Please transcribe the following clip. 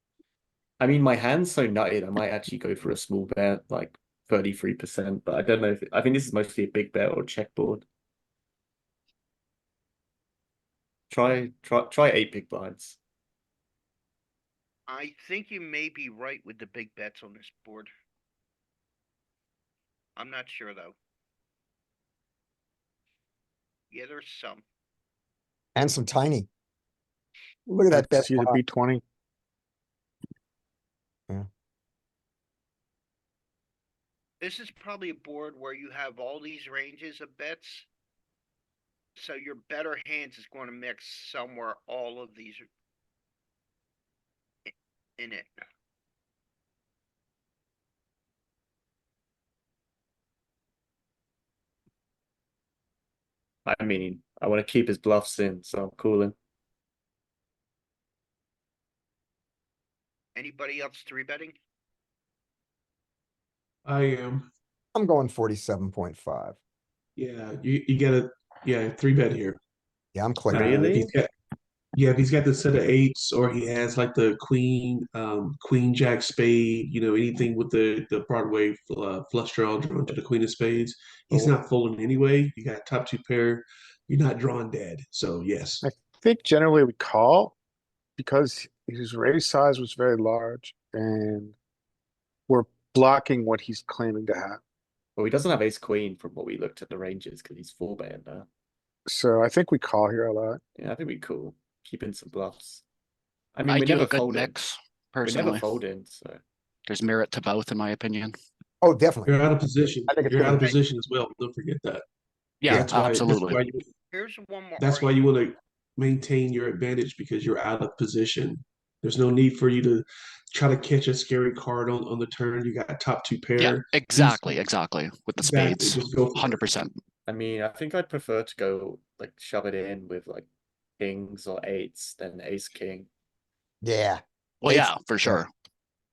I mean my hand's so nutted, I might actually go for a small bet, like 33%, but I don't know if I think this is mostly a big bet or checkboard. Try try try eight big blinds. I think you may be right with the big bets on this board. I'm not sure though. Yeah, there's some. And some tiny. Look at I'd that bet. See the pot. B twenty. This is probably a board where you have all these ranges of bets. So your better hands is going to mix somewhere all of these i- in it. I mean, I want to keep his bluffs in, so I'm calling. Anybody else three betting? I am. I'm going forty-seven point five. Yeah, you, you get a yeah three bet here. Yeah, I'm Uh, if clicking. Really? he's got- yeah, if he's got the set of eights, or he has like the queen, um, queen jack spade. You know, anything with the the Broadway uh, flush draw drawn to the queen of spades. He's Oh. not folding anyway. You got top two pair. You're not drawing dead. So yes, I think generally we call because his raise size was very large and we're blocking what he's claiming to have. Well, he doesn't have ace queen from what we looked at the ranges because he's four betting now. So I think we call here a lot. Yeah, I think we cool. Keeping some bluffs. I mean, I we do never a good fold in. mix We never personally. fold in, so There's merit to both, in my opinion. Oh, definitely. you're out of position. I think it's You're out of gonna- position as well. Don't forget that. Yeah, that's why- that's why absolutely. you- Here's one more. That's why argument. you want to maintain your advantage because you're out of position. There's no need for you to try to catch a scary card on, on the turn. You got top two pair. Yeah, exactly, exactly. With the Exactly, spades, just go for it. hundred percent. I mean, I think I'd prefer to go like shove it in with like kings or eights than ace king. Yeah. Well, Ace- yeah, for sure.